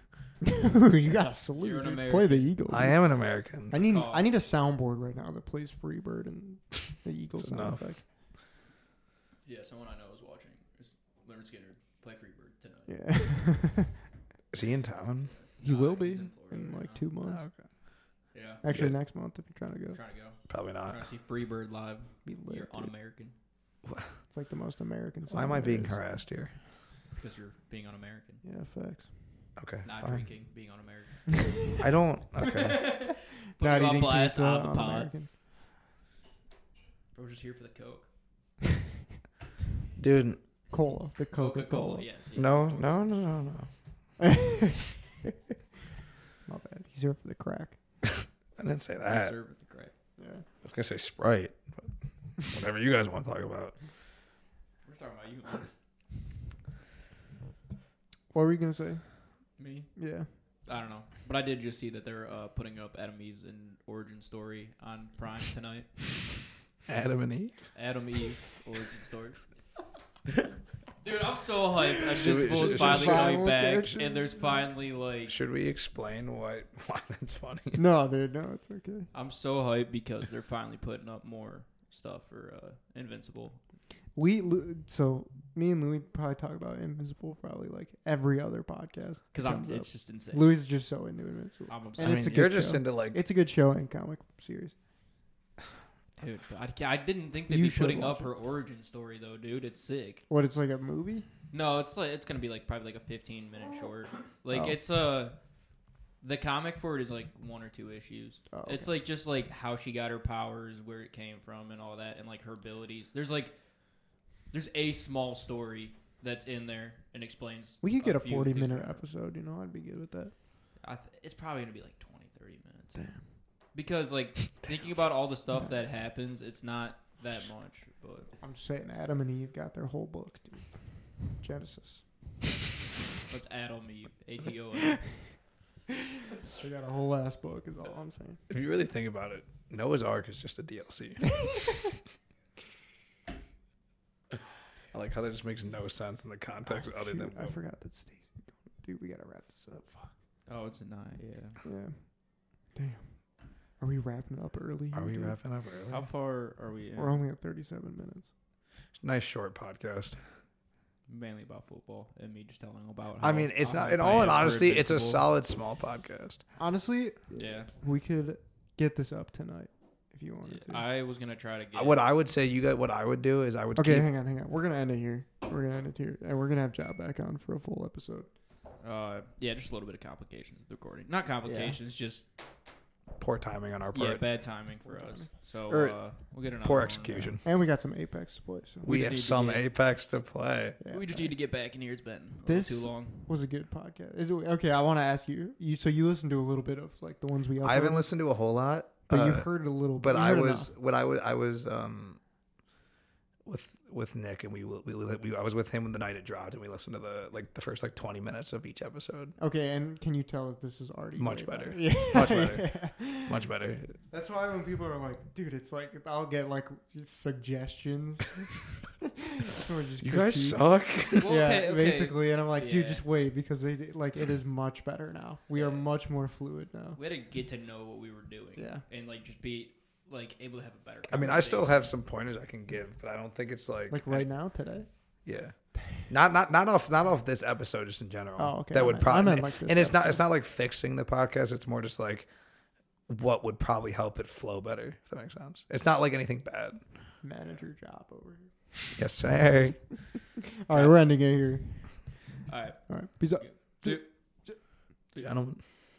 you gotta You're salute. an dude. Play the Eagles. I am an American. I need Oh. I need a soundboard right now that plays Freebird and the Eagles It's sound enough. effect. Yeah, someone I know is watching. Is Leonard Skinner play Freebird tonight? Yeah, Is he in town? he Nah, will Uh, he's be in in, Florida right like now. two months. Oh, okay. Yeah, Actually, Good. next month if you're trying to go, I'm trying to go. Probably I'm not. trying to see Freebird live. be lit. You're dude. un-American It's like the most American. song Why am I there being is. harassed here? because you're being un-American. Yeah, facts. Okay. Not fine. drinking, being un-American. I don't. Okay. Put Not you on eating blast pizza on the on pod. American. Bro, just here for the Coke. Dude, Cola, the Coca Coca-Cola, Cola. yes. yes, no, of course. no, no, no, no. My bad. He's here for the crack. I didn't say We that. I serve with the grape. Yeah. was going to say Sprite, but whatever you guys want to talk about. We're talking about you, uh, and What were you gonna say? me. Yeah. I don't know, but I did just see that they're uh, putting up Adam Eve's and origin story on Prime tonight. Adam and Eve. Adam Eve origin story. Dude, I'm so hyped that Should we- Invincible is should- finally should we- coming Final back, connections? and there's finally like Should we explain why why that's funny? No, dude. No, it's okay. I'm so hyped because they're finally putting up more stuff for uh, Invincible. We Lu- so me and Louis probably talk about Invincible probably like every other podcast. Because I'm, Thumbs up. it's just insane. Louis is just so into Invincible. I'm I obsessed. And mean, it's a you're good just show. into like It's a good show and comic series. Dude, but I, ca- I didn't think they'd You be should putting watch up it. her origin story though, dude. It's sick. What? It's like a movie. No, it's like it's gonna be like probably like a 15 minute short. Like Oh. it's uh the comic for it is like one or two issues. Oh, It's like just like how she got her powers, where it came from, and all that, and like her abilities. There's like there's a small story that's in there and explains. we could get a, few forty things minute from her. episode. You know, I'd be good with that. I th- it's probably gonna be like 20, 30 minutes. Damn. Because like thinking about all the stuff that happens, it's not that much. But I'm just saying, Adam and Eve got their whole book, dude. Genesis. let's add on the ATO. They got a whole ass book. Is all I'm saying. if you really think about it, Noah's Ark is just a DLC. I like how that just makes no sense in the context Oh, other shoot, than I forgot that Stacey. Dude, we gotta wrap this up. Fuck. Oh, it's not. Yeah. Yeah. Damn. Are we wrapping up early? Are here, we dude? wrapping up How early? far are we? In? We're only at 37 minutes. Nice short podcast. mainly about football and me just telling about. I mean, it's how not. I'm In all in paying for honesty, it's a Invincible. solid small podcast. Honestly, Yeah. we could get this up tonight if you wanted to. I was gonna try to get. What I would say, you got. What I would do is I would. okay, Keep, hang on, hang on. We're gonna end it here. We're gonna end it here, and we're gonna have Job back on for a full episode. Uh, yeah, just a little bit of complications with the recording. Not complications, just poor timing on our yeah, part. bad timing for Poor us. timing. So Or uh, we'll get another poor one. execution. And we got some Apex to play. So We, just need have to some get- apex to play. yeah, we just need to get back in here. It's been a This- little too long. Was a good podcast. Is it okay? I want to ask you. You so you listened to a little bit of like the ones we. Uploaded, I haven't listened to a whole lot, but you uh, heard a little. bit. but You I heard was enough. what I was I was um with with Nick and we, we we I was with him the night it dropped and we listened to the like the first like 20 minutes of each episode. okay. And can you tell that this is already Much way better. Yeah. Much better. Yeah. Much better. That's why when people are like, dude, it's like I'll get like just suggestions. Someone just You guys critiques. suck. Well, yeah, okay, okay. basically, and I'm like, dude, Yeah. just wait because they did- like it is much better now. We are Yeah. much more fluid now. we had to get to know what we were doing. Yeah. and like just be like able to have a better. I mean, I still conversation. have some pointers I can give, but I don't think it's like Like right now today. yeah. Not not not off not off this episode just in general. Oh, okay. I That would meant- I probably meant like this and it's not episode. it's not like fixing the podcast. It's more just like what would probably help it flow better. If that makes sense. It's not like anything bad. Manager job over here. Yes, sir. All right, we're ending it here. All right, All right, peace out. dude, Gentlemen.